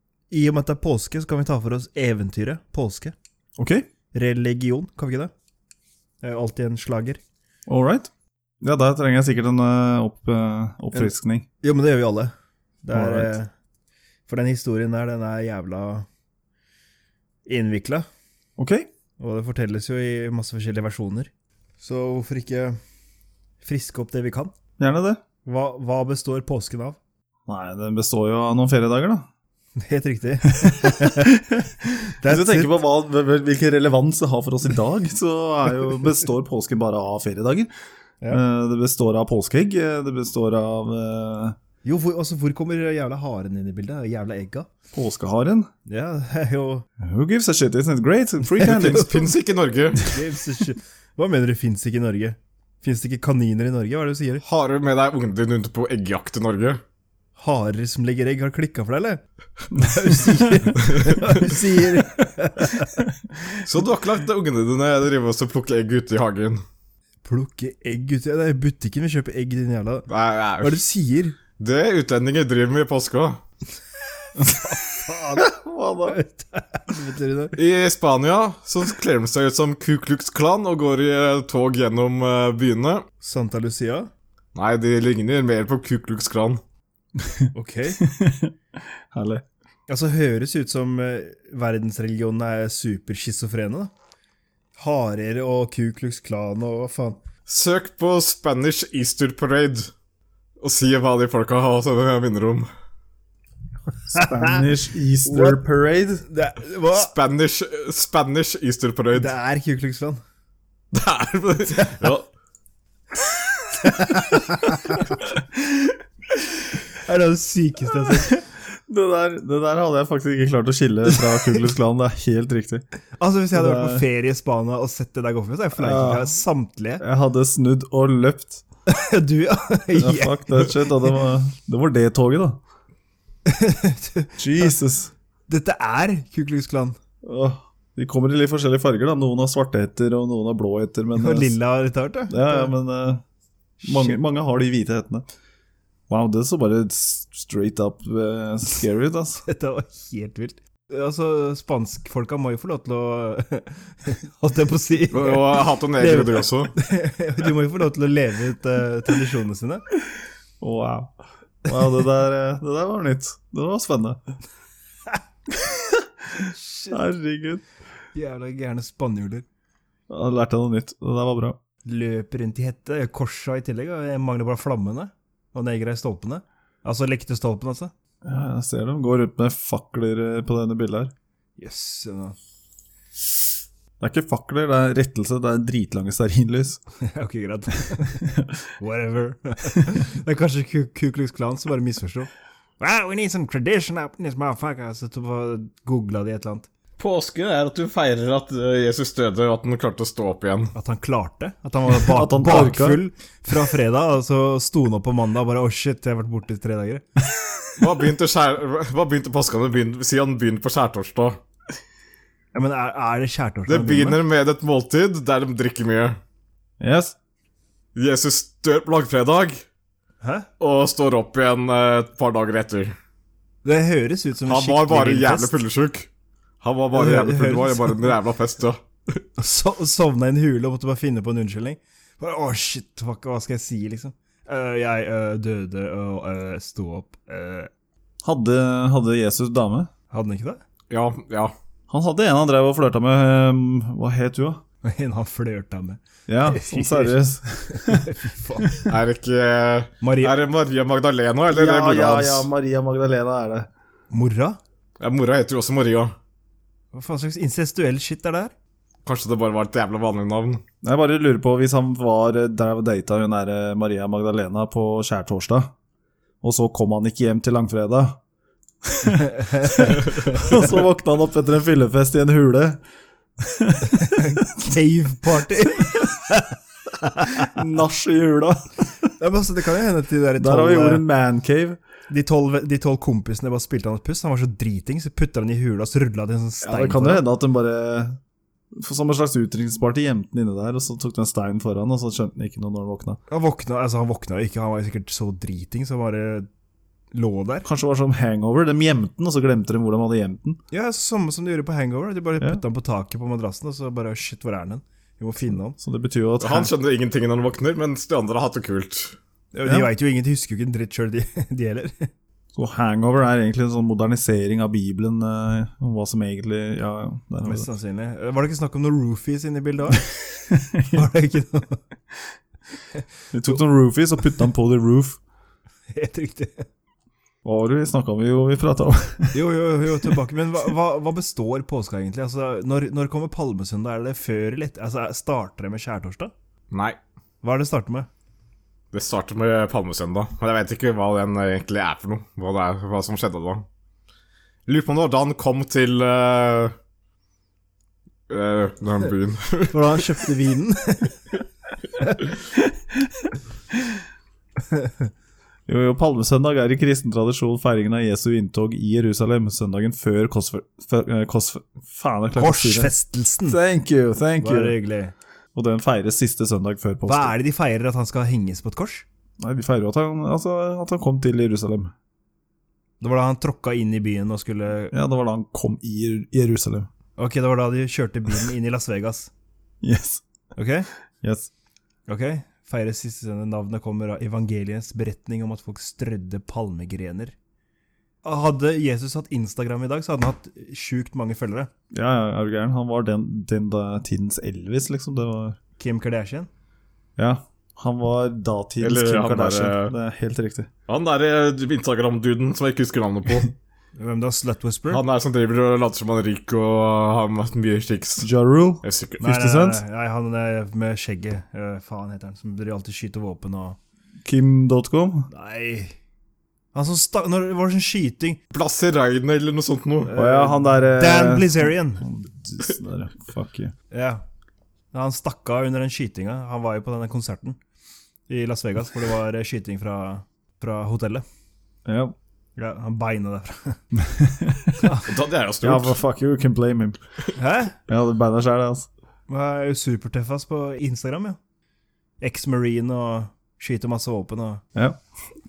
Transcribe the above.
og med at det er påske, så kan vi ta for oss eventyret påske. Ok, Religion, kan vi ikke det? Det er jo alltid en slager. all right. Ja, der trenger jeg sikkert en eh, opp, eh, oppfriskning. Jo, men det gjør vi alle. Det er, Alright. eh, for den historien der, den er jævla innvikla. Ok, Og det fortelles jo i masse forskjellige versjoner. Så hvorfor ikke friske opp det vi kan? gjerne det. Hva, hva består påsken av? Nei, den består jo av noen feriedager, da. Helt riktig. Hvis That's du tenker it. på hva, hvil- hvilken relevans det har for oss i dag, så er jo, består påsken bare av feriedager. Ja. Eh, Det består av påskeegg, eh, det består av eh, Jo, hvor, altså, hvor kommer jævla haren inn i bildet? Jævla egga? påskeharen. Ja, det er jo Who gives a shit, isn't it great? Free candy. Fins ikke i Norge. James, shit. Hva mener du fins ikke i Norge? Fins det ikke kaniner i Norge? Hva er det du sier? Har du med deg ungen din rundt på eggjakt i Norge? Harer som legger egg, har klikka for deg, eller? Hva er det du sier? Hva er det du sier? Så du har ikke lagt ungene dine drive oss og plukke egg ute i hagen? Plukke egg ut Det er jo butikken vi kjøper egg i, din jævla Hva Nei, er nei. det du sier? Det utlendinger driver med i påska. Hva da? Helvete, Runar. I Spania så kler de seg ut som Ku Klux Klan og går i eh, tog gjennom eh, byene. Santa Lucia? Nei, de ligner mer på Ku Klux Klan. Ok. Herlig. Altså, høres ut som eh, verdensreligionene er superschizofrene, da. Harer og Ku Klux Klan og hva faen. Søk på Spanish Easter Parade og si hva de folka har som jeg minner om. Spanish Easter What? Parade. Det er, hva? Spanish, Spanish Easter Parade. Det er Ku Klux Klan. Det er ja. Det er det sykeste jeg har sett. Det der, det der hadde jeg faktisk ikke klart å skille fra Kuglus Klan, det er helt riktig. Altså, hvis jeg hadde Det vært er- på ferie i Spania og sett det der gå for meg, så hadde jeg Ja. fleiket ja. samtlige. Jeg hadde snudd og løpt. Du, ja. Ja, fuck that shit, da. Det var det, var det toget, da. Jesus. Dette er Ku Klux Klan. Åh, de kommer i litt forskjellige farger, da. Noen har svarte hetter, og noen har blå hetter. Men, Og lilla og litt av hvert, Ja, ja, men eh, mange, mange har de hvite hettene. Wow, det så bare straight up eh, scary ut, altså. Dette var helt vilt. Altså, spanskfolka må jo få lov til å Holdt jeg på å si. Og jeg hater negere, du også. De må jo få lov til å leve ut eh, tradisjonene sine. Wow. Wow, det der, eh, det der var nytt. Det var spennende. Herregud. Jævla gærne spanjoler. Jeg har lært deg noe nytt. Det der var bra. Løper rundt i hette, gjør korsa i tillegg, og jeg mangler bare flammene. Og negra i stolpene. Altså lektestolpene, altså. Ja, jeg ser dem går rundt med fakler eh, på denne bildet her. Jøss. Yes, Det er ikke fakler, det er rettelse. Det er dritlange stearinlys. ok, greit. Whatever. Det er kanskje Ku- Ku Klux Klan som bare misforsto. Wow, we need some tradition up in this motherfucker. Så googla de et eller annet. påske er at du feirer at eh, Jesus døde, og at han klarte å stå opp igjen. At han klarte? At han var bak, At han orka. bakfull fra fredag, og så sto han opp på mandag og bare 'Å, shit, jeg har vært borte i tre dager'. Hva begynte, skjær... Hva begynte påska med? Begyn... Si han begynner på skjærtorsdag. Ja, men er, er det kjærtorsdag? Det han driver med? begynner med et måltid der de drikker mye. Yes. Jesus dør på langfredag Hæ? og står opp igjen eh, et par dager etter. Det høres ut som en Han var bare vill jævlig fest. fullesjuk. Han var Ja, bare det jævlig full, det var høres- bare en jævla fest, ja. So sovna i en hule og måtte bare finne på en unnskyldning. Bare, Å, shit, fuck, hva skal jeg si, liksom? «Øh, jeg øh, døde og øh, sto opp. øh». Hadde, hadde Jesus dame? hadde han ikke det? Ja, ja. Han hadde en han drev og flørta med. ehm, hva het hun, da? En han flørta med. Ja, sånn seriøst. Fy faen. Er det ikke eh, Maria Er det Maria Magdalena, eller er det mora hans? Maria Magdalena er det. Mora? Ja, mora heter jo også Maria. Hva faen slags incestuell shit er det her? Kanskje det bare var et jævla vanlig navn. Jeg bare lurer på, hvis han var der og data hun der eh, Maria Magdalena på skjærtorsdag, og så kom han ikke hjem til langfredag Og så våkna han opp etter en fyllefest i en hule. Cave party! Nach i hula. Ja, men altså, det kan jo hende at de der Der har vi gjort tolv, eh, en mancave. de tolv, de tolv kompisene bare spilte han et puss. Han var så driting, så putta han i hula, så rulla det en sånn Ja, stein. det kan for jo han. hende at hun bare for Som en slags utrykningsparty gjemte han inne der, og så tok du en stein foran, og så skjønte han ikke noe når han våkna. Han våkna altså, han våkna jo ikke, han var jo sikkert så driting, så han bare lå der. Kanskje det var som hangover. De gjemte den, og så glemte de hvor de hadde gjemt den. Ja, samme som de gjorde på Hangover. De bare Ja. putta den på taket på madrassen, og så bare Shit, hvor er den? Vi må finne den. Så det betyr jo at Han skjønner ingenting når han våkner, mens de andre har hatt det kult. Ja. De vet veit jo ingen, de husker jo ikke en dritt sjøl, de, de heller. Så hangover er egentlig en sånn modernisering av Bibelen, eh, om hva som egentlig Ja, ja, der har vi Mest det. sannsynlig. Var det ikke snakk om noen roofies inne i bildet òg? Var det ikke noe Vi tok noen roofies og putta den på the roof. helt riktig? Hva var det vi snakka om? Jo, vi prata om Jo, jo, jo, tilbake. Men hva, hva, hva består påska egentlig? Altså, når, når kommer palmesøndag? Er det før eller etter? Altså, er- starter det med skjærtorsdag? Nei. Hva er det det starter med? Det starter med palmesøndag, men jeg vet ikke hva den egentlig er for noe. Hva, det er, hva som skjedde da. Jeg Lurer på om det var da han kom til uh, den byen. Når han kjøpte vinen? Jo, jo, Palmesøndag er i kristen tradisjon feiringen av Jesu inntog i Jerusalem søndagen før korsfer... før- eh, korsfer- Faen, jeg klarer ikke å si det. Korsfestelsen! Thank you, thank Bare you. hyggelig. Og den feires siste søndag før Hva påske. er det de feirer? At han skal henges på et kors? Nei, Vi feirer jo at han, altså, at han kom til Jerusalem. Det var da han tråkka inn i byen og skulle Ja, det var da han kom i Jer- Jerusalem. Ok, det var da de kjørte bilen inn i Las Vegas. Yes. Ok? yes. Ok? Feires siste søndag. Navnet kommer av evangeliens beretning om at folk strødde palmegrener. Hadde Jesus hatt Instagram i dag, så hadde han hatt sjukt mange følgere. Ja, ja, er du gæren? Han var den, den da, tidens Elvis, liksom. Det var Kim Kardashian. Ja. Han var datidens Eller Kim han Kardashian. der, eh, Det er helt riktig. Han derre Instagram-duden som jeg ikke husker navnet på. Hvem da? Slut Whisperer? Han er som driver og later som han er rik og har mye chicks. Ja Rule. Jeg er sikker. Nei, nei, 50 Cent? Nei, nei, han er med skjegget. Eh, faen heter han. Som driver alltid skyter våpen og Kim.com. Nei. Han som stakk Når var det sånn skyting? Blasse Reine eller noe sånt noe. Å ja, han eh, derre Dan Blizzarian. Fuck you. Ja. Han stakk av under den skytinga. Han var jo på denne konserten i Las Vegas hvor det var eh, skyting fra, fra hotellet. Ja. Ja, han beina derfra. Da, det er jo ja, stort. for fuck you, you can blame him. Hæ? Ja, det bandet sjæl, det, altså. Han er jo supertøff ass på Instagram, ja. Ex-marine og skyter masse våpen og Ja.